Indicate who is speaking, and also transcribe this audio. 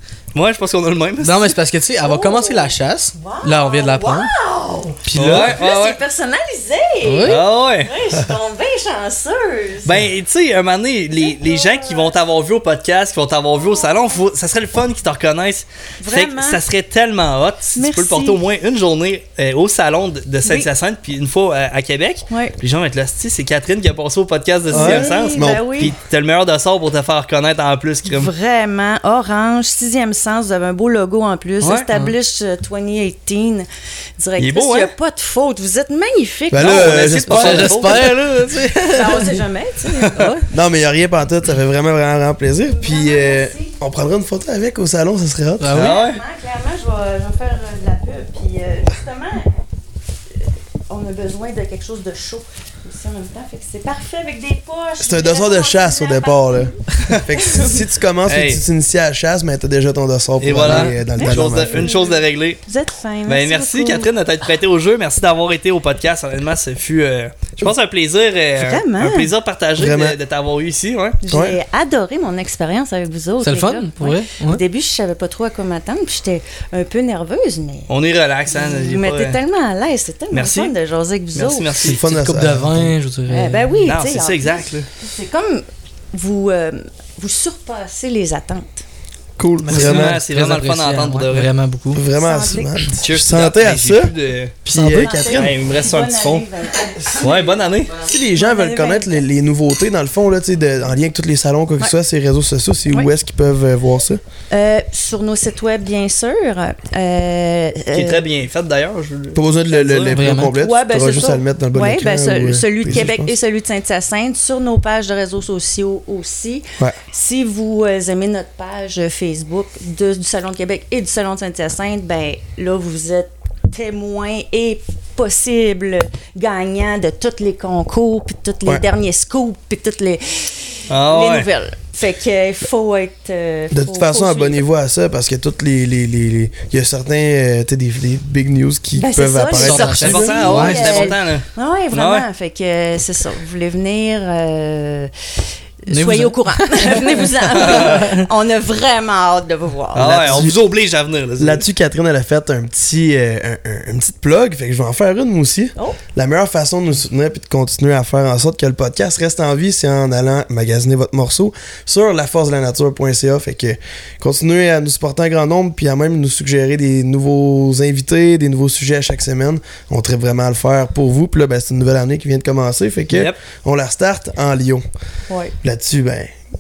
Speaker 1: Moi, je pense qu'on a le même.
Speaker 2: Non, mais c'est parce que, tu sais, elle va commencer la chasse. Là, on vient de la prendre. Puis là.
Speaker 1: ouais, Ah, ouais,
Speaker 3: Là, c'est
Speaker 1: ouais.
Speaker 3: personnalisé!
Speaker 2: Oui.
Speaker 1: Ah ouais.
Speaker 3: Ouais, je suis donc bien chanceuse!
Speaker 1: Ben, tu sais, un moment donné, les, les gens qui vont t'avoir vu au podcast, qui vont t'avoir vu au salon, faut- ça serait le fun qu'ils te reconnaissent. Fait que
Speaker 3: Vraiment.
Speaker 1: ça serait tellement hot si tu
Speaker 3: Merci.
Speaker 1: peux le porter au moins une journée euh, au salon de, de Sainte-Hyacinthe, puis une fois euh, à Québec.
Speaker 3: Ouais.
Speaker 1: Les gens vont être là, Sti, c'est Catherine qui a passé au podcast de
Speaker 4: Ouais.
Speaker 1: Sixième Sens.
Speaker 4: mais
Speaker 3: ben
Speaker 4: on-
Speaker 3: oui.
Speaker 1: Puis t'as le meilleur de sort pour te faire reconnaître en plus, crime.
Speaker 3: Vraiment, orange, sixième sens, vous avez un beau logo en plus,
Speaker 1: Ouais.
Speaker 3: Establish euh, 2018, directrice,
Speaker 1: Il est beau,
Speaker 3: il n'y a
Speaker 1: hein?
Speaker 3: pas de faute, vous êtes magnifique.
Speaker 4: Ben
Speaker 1: Non,
Speaker 4: là,
Speaker 1: on a essayé de
Speaker 4: j'espère-
Speaker 1: passer à la faute.
Speaker 2: Euh, J'espère, là. tu sais.
Speaker 3: Ben, on sait jamais, tu sais. Ouais.
Speaker 4: Non, mais il a rien pas en tête. Ça fait vraiment, vraiment, vraiment plaisir. Puis euh, on prendra une photo avec au salon, ça serait hot.
Speaker 2: Ah oui.
Speaker 1: Ah ouais?
Speaker 3: Clairement, clairement, je vais, je vais faire euh, de la pub, puis euh, justement, euh, on a besoin de quelque chose de chaud aussi en même temps, fait que c'est parfait avec des poches.
Speaker 4: C'est un dossard de chasse au départ, là. fait que si, si tu commences et
Speaker 1: Hey.
Speaker 4: tu t'inities à la chasse, mais t'as déjà ton dossard pour
Speaker 1: Et voilà,
Speaker 4: aller euh, dans le
Speaker 1: une, chose
Speaker 4: talon.
Speaker 1: de, une chose de régler.
Speaker 3: Vous êtes fin, merci
Speaker 1: Ben, merci
Speaker 3: beaucoup.
Speaker 1: Catherine de t'être prêtée au jeu. Merci d'avoir été au podcast. Honnêtement, ce fut, euh, je pense, un plaisir. euh, un-
Speaker 3: Vraiment.
Speaker 1: Un plaisir partagé
Speaker 4: Vraiment.
Speaker 1: de, de t'avoir eu ici. Ouais.
Speaker 3: J'ai
Speaker 4: Ouais.
Speaker 3: adoré mon expérience avec vous autres.
Speaker 2: C'est le
Speaker 3: les
Speaker 2: fun,
Speaker 3: gars.
Speaker 2: pour
Speaker 3: Ouais.
Speaker 2: vrai?
Speaker 3: Au
Speaker 2: Ouais.
Speaker 3: début, je savais pas trop à quoi m'attendre, puis j'étais un peu nerveuse, mais
Speaker 1: On est relax. Hein, j'ai
Speaker 3: vous
Speaker 1: pas,
Speaker 3: mettez
Speaker 1: euh,
Speaker 3: tellement à l'aise. C'est tellement
Speaker 1: Merci.
Speaker 3: fun de jaser avec vous
Speaker 1: Merci,
Speaker 3: autres.
Speaker 4: C'est le
Speaker 1: merci.
Speaker 4: fun
Speaker 2: Une
Speaker 4: à
Speaker 2: coupe
Speaker 4: ça.
Speaker 2: de vin, je dirais.
Speaker 3: Eh ben oui,
Speaker 1: Non,
Speaker 3: tu sais,
Speaker 1: c'est
Speaker 3: en
Speaker 1: ça,
Speaker 3: plus,
Speaker 1: exact. là.
Speaker 3: C'est comme vous, euh, vous surpassez les attentes.
Speaker 4: Cool,
Speaker 1: Merci.
Speaker 4: vraiment.
Speaker 1: Ouais, Ah, c'est vraiment le fun
Speaker 2: apprécié,
Speaker 1: à entendre,
Speaker 2: ouais,
Speaker 1: pour de vrai.
Speaker 2: Vraiment beaucoup.
Speaker 4: Vraiment à ça,
Speaker 3: Santé.
Speaker 4: man.
Speaker 1: Cheers,
Speaker 4: Je sentais
Speaker 1: Hey,
Speaker 4: à
Speaker 1: j'ai
Speaker 4: ça.
Speaker 1: plus de-
Speaker 4: Puis euh,
Speaker 2: Santé.
Speaker 4: Catherine,
Speaker 1: Hey, il me reste un
Speaker 3: Bonne
Speaker 1: petit
Speaker 3: année,
Speaker 1: fond.
Speaker 3: Vincent.
Speaker 1: Ouais, bonne année.
Speaker 3: Euh,
Speaker 4: si les gens
Speaker 3: Bonne
Speaker 4: veulent
Speaker 3: année,
Speaker 4: connaître les, les nouveautés, dans le fond, là, tu sais, de- en lien avec tous les salons, quoi que ce soit, ces réseaux sociaux, c'est où
Speaker 3: Ouais.
Speaker 4: est-ce qu'ils peuvent euh, voir ça?
Speaker 3: Euh, sur nos sites web, bien sûr. Euh,
Speaker 1: Qui est
Speaker 3: euh,
Speaker 1: très bien fait d'ailleurs. je-
Speaker 4: Pas besoin de le, le, le
Speaker 2: Vraiment.
Speaker 4: complet.
Speaker 3: Ouais,
Speaker 4: tu
Speaker 3: ben
Speaker 4: auras
Speaker 3: c'est
Speaker 4: juste
Speaker 3: ça.
Speaker 4: à le mettre dans le bon
Speaker 3: Ouais,
Speaker 4: écran
Speaker 3: ben, ce-
Speaker 4: ou, euh,
Speaker 3: celui de
Speaker 4: PC,
Speaker 3: Québec
Speaker 4: je pense.
Speaker 3: et celui de Sainte-Hyacinthe sur nos pages de réseaux sociaux aussi.
Speaker 4: Ouais.
Speaker 3: Si vous euh, aimez notre page euh, Facebook de- du Salon de Québec et du Salon de Sainte-Hyacinthe, ben là, vous êtes témoin et possible gagnant de tous les concours, puis tous les
Speaker 4: Ouais.
Speaker 3: derniers scoops, puis toutes les,
Speaker 1: Ah
Speaker 3: les
Speaker 1: ouais.
Speaker 3: nouvelles. Fait que faut être. euh,
Speaker 4: De
Speaker 3: faut-
Speaker 4: toute façon,
Speaker 3: faut suivre.
Speaker 4: abonnez-vous à ça parce que toutes les. Il les, les, les- il y a certains. euh, tu sais, des, des big news qui
Speaker 3: Ben, c'est
Speaker 4: peuvent
Speaker 3: ça, les
Speaker 4: apparaître.
Speaker 3: sorties.
Speaker 1: C'est
Speaker 4: là-dessus, là.
Speaker 1: important, ouais,
Speaker 3: Ouais,
Speaker 1: c'est
Speaker 3: euh,
Speaker 1: important, là.
Speaker 3: Ah ouais, vraiment.
Speaker 1: ouais.
Speaker 3: Fait que euh, c'est ça. Vous voulez venir. euh,
Speaker 2: Venez-vous-en.
Speaker 3: Soyez au courant. Venez-vous-en. On a vraiment hâte de vous voir.
Speaker 1: Ah ouais, on
Speaker 4: là-dessus-
Speaker 1: vous oblige à venir, là.
Speaker 4: Là-dessus, Catherine, elle a fait un petit, euh, un- un- une petite plug. Fait que je vais en faire une, moi aussi.
Speaker 3: Oh.
Speaker 4: La meilleure façon de nous soutenir et de continuer à faire en sorte que le podcast reste en vie, c'est en allant magasiner votre morceau sur laforcedelanature.ca. Fait que continuez à nous supporter en grand nombre puis à même nous suggérer des nouveaux invités, des nouveaux sujets à chaque semaine. On traite vraiment à le faire pour vous. Puis là, ben, c'est une nouvelle année qui vient de commencer. Fait que
Speaker 1: Yep.
Speaker 4: on la starte en Lyon.
Speaker 3: Ouais.
Speaker 4: Là-dessus, ben,